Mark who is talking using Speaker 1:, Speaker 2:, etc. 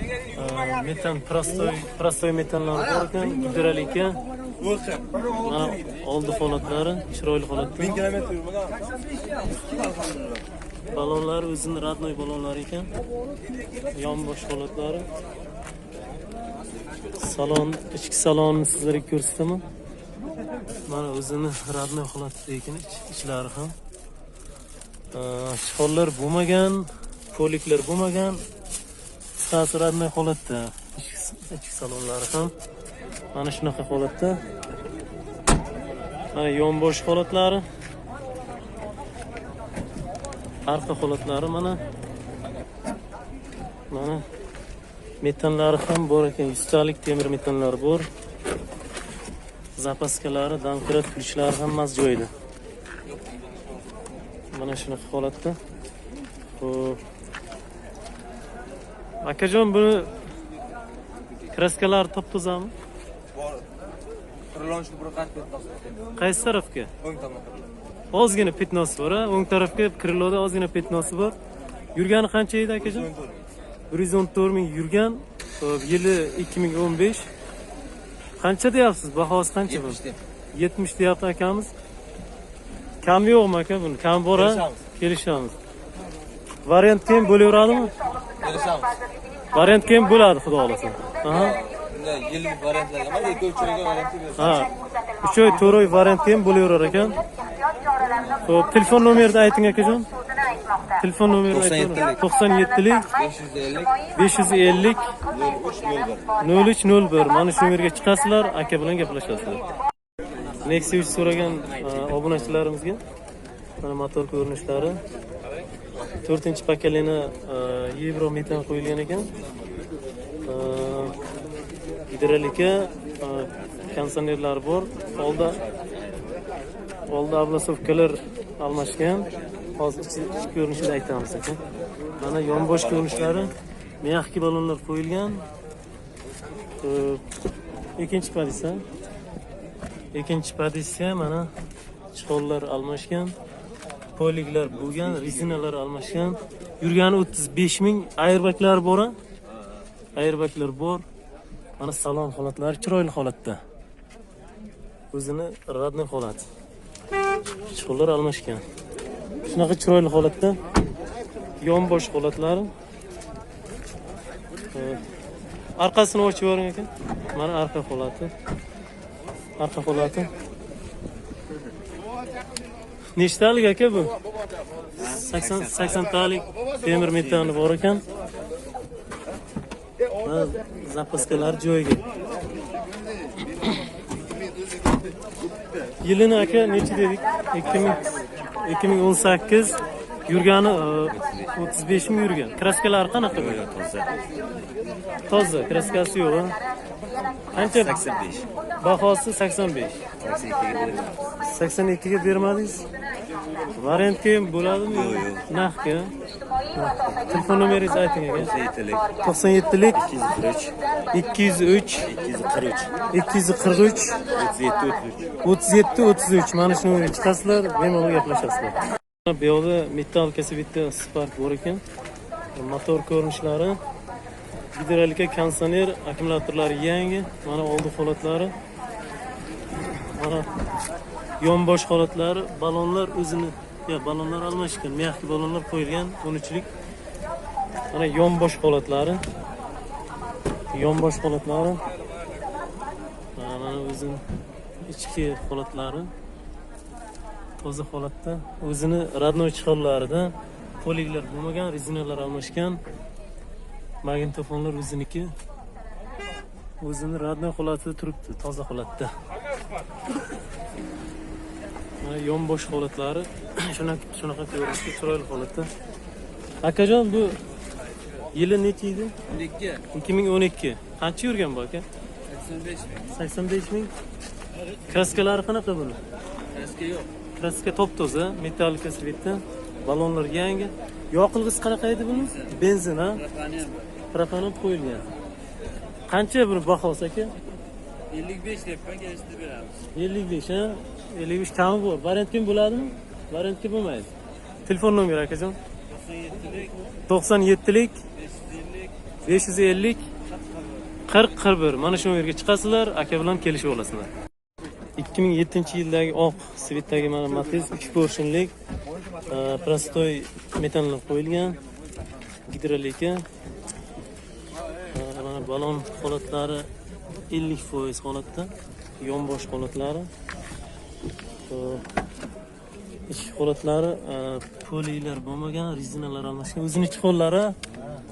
Speaker 1: metan prostoy prostoy metanlari bor ekan gidrolika mana oldi holatlari chiroyli holatda ming kilometr balonlari o'zini родной balonlari ekan yonbosh holatlari salon ichki salonni sizlarga ko'rsataman mana o'zini родной holatida ekan ichlari ham. Ee, Shhollar bo'lmagan koliklar bo'lmagan qisqasi родной holatda ichki salonlari ham. Mana shunaqa holatda. Mana yonbosh holatlari. Arqa holatlari mana. Mana metanlari ham bor ekan. Yuztalik temir metanlari bor. Zapaskalari damkirat kulichlari hammasi joyida mana shunaqa holatda. Xo'p. akajon buni kraskalarni top tozami
Speaker 2: Qurilishni bir qat
Speaker 1: qaysi tarafga?
Speaker 2: O'ng tomonga.
Speaker 1: ozgina petnosi bor a o'ng tarafga kriloda ozgina petnosi bor. Yurgani qancha edi akajon? Bir yuz o'n to'rt ming yurgan. Yili ikki ming o'n besh. Qancha deyapsiz? Bahosi qancha bu yetmish deyapti akamiz. Kam yo'qmi aka buni? Kam bor a?
Speaker 2: Kelishamiz.
Speaker 1: kelishamiz. Variant keyin bo'laveradimi?
Speaker 2: Kelishamiz.
Speaker 1: variant keyin bo'ladi xudo xohlasa. Aha.
Speaker 2: Bunday yillik variantlarga emas, ikki uch oyga variantga
Speaker 1: ha uch oy to'rt oy variant keyin bo'laverar ekan. Ho'p telefon nomerni ayting akajon. Telefon
Speaker 2: 97
Speaker 1: to'qson yettilik
Speaker 2: 550
Speaker 1: besh yuz ellik.
Speaker 2: 0301.
Speaker 1: nol uch nol bir. Mana shu nomerga chiqasizlar aka bilan gaplashasizlar. Nexia uch so'ragan e, obunachilarimizga mana motor ko'rinishlari. To'rtinchi pokoleniya yevro metan qo'yilgan ekan. E, Direlike konsonerlar bor. Olda olda ablasovkalar almashgan. Hozir ichki ko'rinishida aytamiz ekan. Mana yonbosh ko'rinishlari mexki balonlar qo'yilgan. E, ikkinchi padisa. Ikkinchi padisa mana chiqonlar almashgan. Poliklar bo'lgan, rezinalar almashgan. Yurgani 35 ming ayirbaklar bor. Ayirbaklar bor. Mana salon holatlari chiroyli holatda. O'zini родной holat. Chiqollar almashgan. Shunaqa chiroyli holatda yonbosh holatlari E, orqasini ochib yuboring aka mana arqa holati. Arqa holati. Nechtalik aka bu? Sakson saksontalik temir metani bor ekan zapaskalar joyiga yilini aka necha dedik ikki ming ikki ming o'n sakkiz yurgani o'ttiz beshmi yurgan. Kraskalari qanaqa
Speaker 3: toza.
Speaker 1: Toza kraskasi yo'q qancha?
Speaker 3: Sakson besh.
Speaker 1: Bahosi sakson besh. Sakson ikkiga bermadingiz? Variantga ham bo'ladimi?
Speaker 3: Yo'q, yo'q.
Speaker 1: naqdga Telefon
Speaker 3: numeri
Speaker 1: zaten ya. 97'lik. 97'lik.
Speaker 3: 203. 203. 243. 243.
Speaker 1: 37 33. 37 33. Mana numara chiqasizlar, bemalol gaplashasizlar. Bu yoqda metall kasa bitta Spark bor ekan. Motor ko'rinishlari gidrolika konsoner akkumulyatorlari yangi. Mana oldi holatlari. Mana yon bosh holatlari, balonlar o'zini yo ballonlar almashgan mягкий ballonlar qo'yilgan 13lik mana yonbosh holatlari. Yonbosh holatlari. Mana o'zini ichki holatlari. Toza holatda. O'zini родной chiqarlarida. Poliklar bo'lmagan rezinalar almashgan. Magnitofonlar o'ziniki. O'zini родной holatida turibdi toza holatda. Yonbosh holatlari. Shunaqa shunaqa ko'rinishda chiroyli holatda. Akajon bu yili necha edi?
Speaker 2: Ikki.
Speaker 1: ikki ming o'n ikki. Qancha yurgan bu aka?
Speaker 2: Sakson besh ming.
Speaker 1: Sakson besh ming? Kraskalari qanaqa buni?
Speaker 2: Eski yo'q.
Speaker 1: Kraska top toza metallika svetda ballonlar yangi. Yoqilg'isi qanaqa edi buni? Benzin
Speaker 2: ham.
Speaker 1: Propan ham qo'yilgan. Qancha buni bahosi aka
Speaker 2: ellik besh deyapman kelishtirib beramiz.
Speaker 1: ellik besh ha? ellik besh kami bor variantga bo'ladimi? Variantga bo'lmaydi. Telefon nomeri akajon?
Speaker 2: to'qson yettilik
Speaker 1: to'qson yettilik
Speaker 2: besh yuz ellik.
Speaker 1: besh yuz ellik qirq qirq bir. Mana shu yerga chiqasizlar aka bilan kelishib olasizlar. ikki ming yettinchi yildagi oq svetdagi mana matiz uch porshinlik e, prostoy metanlar qo'yilgan gidrolika E, mana balon holatlari ellik foiz holatda. Yonbosh holatlari. Ichki holatlari e, polilar bo'lmagan rezinalar almashgan o'zini ichki hollari.